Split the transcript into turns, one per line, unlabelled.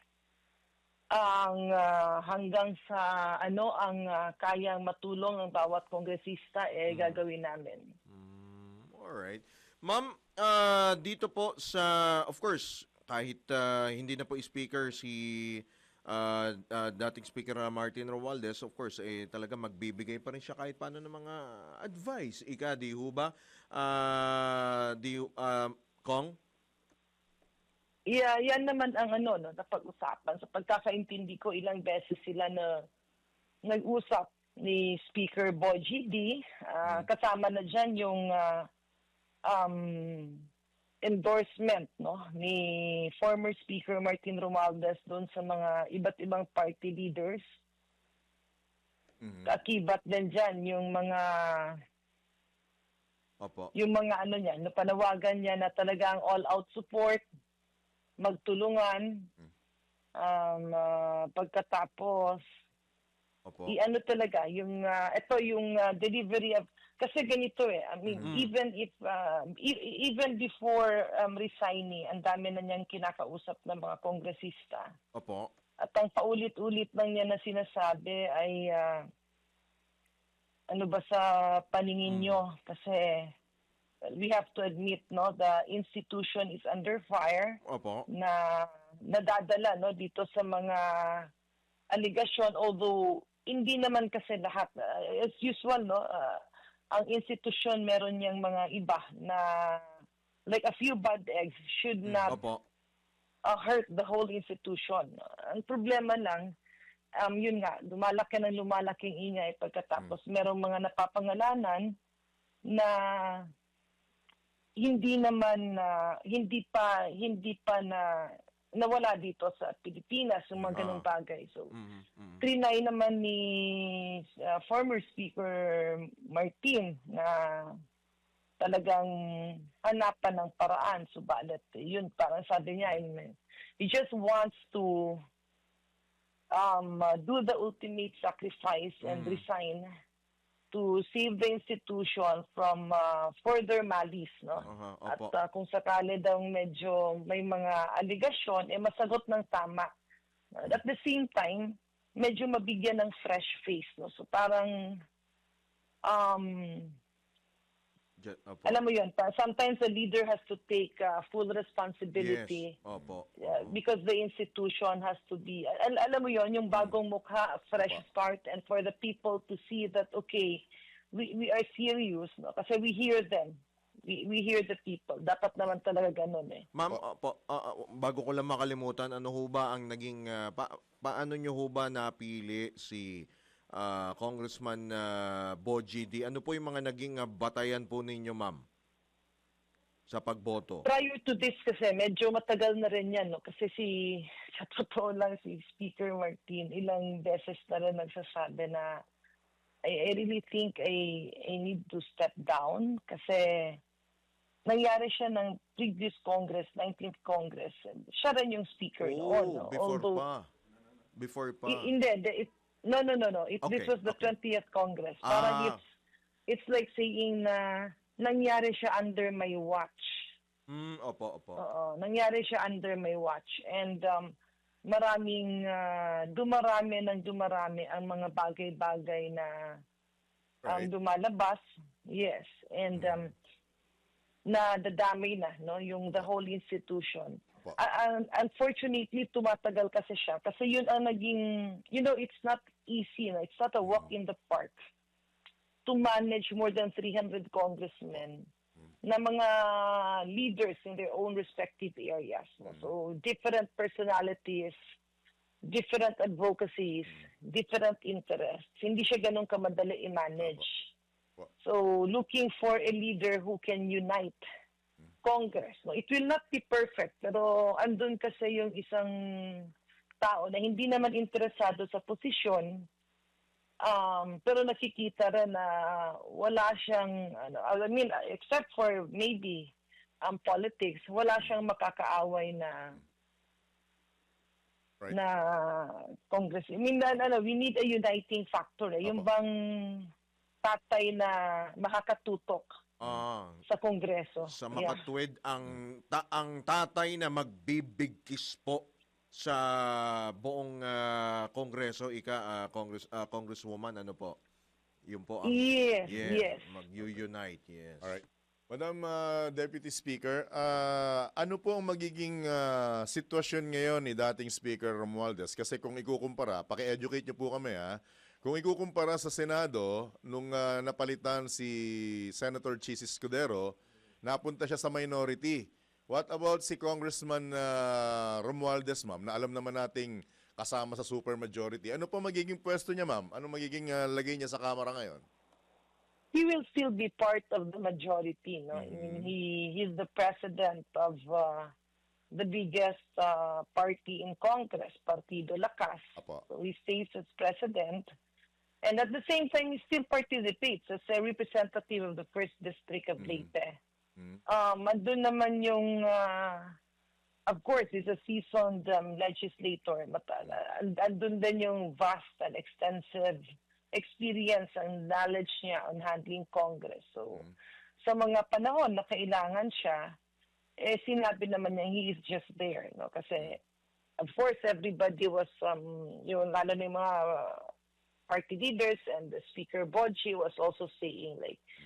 ang ah, hanggang sa ano ang ah, kayang matulong ng bawat kongresista eh gagawin namin.
Mm, alright. Ma'am, ah, dito po sa, of course, kahit ah, hindi na po speaker si ah, ah, dating speaker ah, Martin Romualdez, of course, eh, talaga magbibigay pa rin siya kahit paano ng mga advice. Ika, di ho ba? Ah, di, ah, Kong?
Yeah, yan naman ang ano no napag-usapan. Sa pagkakaintindi ko, ilang beses sila na nag-usap ni Speaker Boji D. Ah, Kasama na dyan yung ah, um, endorsement no ni former Speaker Martin Romualdez doon sa mga iba't ibang party leaders.
Mhm.
Kakibat din dyan yung mga
Opo.
yung mga ano niya, no, panawagan niya na talagang all-out support, magtulungan, um, ah, pagkatapos,
Opo.
i-ano talaga, yung, ah, ito yung ah, delivery of, kasi ganito eh, I mean,
Mhm.
even if, ah, e- even before um, resigning, ang dami na niyang kinakausap ng mga kongresista.
Opo.
At ang paulit-ulit lang niya na sinasabi ay ah, ano ba sa paningin
Mm.
nyo? Kasi we have to admit no the institution is under fire
Opo.
na nadadala no dito sa mga allegation although hindi naman kasi lahat uh, as usual no uh, ang institution meron niyang mga iba na like a few bad eggs should not
Opo.
uh, hurt the whole institution. Ang problema lang, um, yun nga, lumalaki ng lumalaking ingay pagkatapos merong mga napapangalanan na hindi naman na hindi pa hindi pa na nawala dito sa Pilipinas yung mga ganung bagay. So,
Mhm, mhm.
trinay naman ni uh, former Speaker Martin na talagang hanapan ng paraan. Subalit, yun, parang sabi niya, he just wants to um, uh, do the ultimate sacrifice and
Mhm.
resign to save the institution from uh, further malice. No?
Aha,
At uh, kung sakali daw medyo may mga aligasyon, eh masagot ng tama. At the same time, medyo mabigyan ng fresh face. No? So parang, um,
Diyan- Opo.
alam mo yun, pa- sometimes the leader has to take uh, full responsibility.
Yes. Opo.
Yeah,
Opo.
because the institution has to be, al- alam mo yon yung bagong mukha, a fresh
Opo.
start, and for the people to see that, okay, we, we are serious, no? kasi we hear them. we, we hear the people. Dapat naman talaga ganun eh.
Ma'am, uh, po, uh, uh, bago ko lang makalimutan, ano ho ba ang naging, uh, pa, paano nyo ho ba napili si uh, Congressman uh, Boji D? Ano po yung mga naging uh, batayan po ninyo, ma'am? Sa pagboto?
Prior to this kasi, medyo matagal na rin yan. No? Kasi si, sa totoo lang, si Speaker Martin, ilang beses na rin nagsasabi na I, I really think I, I need to step down kasi nangyari siya ng previous Congress, 19th Congress. Siya rin yung speaker noon. no?
Oh, before
Although,
pa. Before pa.
Hindi. It, no, no, no, no. It, This
Okay,
was the
okay.
20th Congress.
Ah.
Parang it's, it's like saying na nangyari siya under my watch.
Mm, opo, opo.
Oo, nangyari siya under my watch. And um, maraming, ah, dumarami ng dumarami ang mga bagay-bagay na um,
Right.
lumalabas. Yes. And um, na dadamay na, no? Yung the whole institution.
Opo.
Ah, ah, unfortunately, tumatagal kasi siya. Kasi yun ang naging, you know, it's not easy. No? It's not a walk in the park to manage more than 300 congressmen na mga leaders in their own respective areas. No? So, different personalities, different advocacies, different interests. Hindi siya ganun kamadali i-manage. So, looking for a leader who can unite Congress. No? It will not be perfect, pero andun kasi yung isang tao na hindi naman interesado sa posisyon, um, pero nakikita rin na wala siyang, ano, I mean, except for maybe um, politics, wala siyang makakaaway na
Right.
na Congress. I mean, na- ano, we need a uniting factor. Eh. Yung bang tatay na makakatutok
Ah,
sa Kongreso.
sa
Yeah.
makatwid ang ta- ang tatay na magbibigkis po sa buong ah, kongreso ika ah, congress ah, congresswoman ano po yun po ang
Yes, yes.
mag-unite yes
Alright. Madam uh, Deputy Speaker, uh, ano po ang magiging uh, sitwasyon ngayon ni dating Speaker Romualdez? Kasi kung ikukumpara, paki-educate niyo po kami ha. Kung ikukumpara sa Senado, nung uh, napalitan si Senator Chis Escudero, napunta siya sa minority. What about si Congressman uh, Romualdez, ma'am, na alam naman nating kasama sa supermajority? Ano po magiging pwesto niya, ma'am? Ano magiging uh, lagay niya sa Kamara ngayon?
he will still be part of the majority. No, I mean,
Mhm.
he he's the president of uh, the biggest uh, party in Congress, Partido Lakas.
Apo.
So he stays as president, and at the same time, he still participates as a representative of the first district of
Mhm.
Leyte.
Mhm.
Um, andun naman yung, uh, of course, he's a seasoned um, legislator. Mata- and andun din yung vast and extensive experience and knowledge niya on handling Congress. So,
Mhm.
sa mga panahon na kailangan siya, eh, sinabi naman niya he is just there. No? Kasi, of course, everybody was, um, yung lalo na yung mga party leaders and the Speaker Bodji was also saying, like,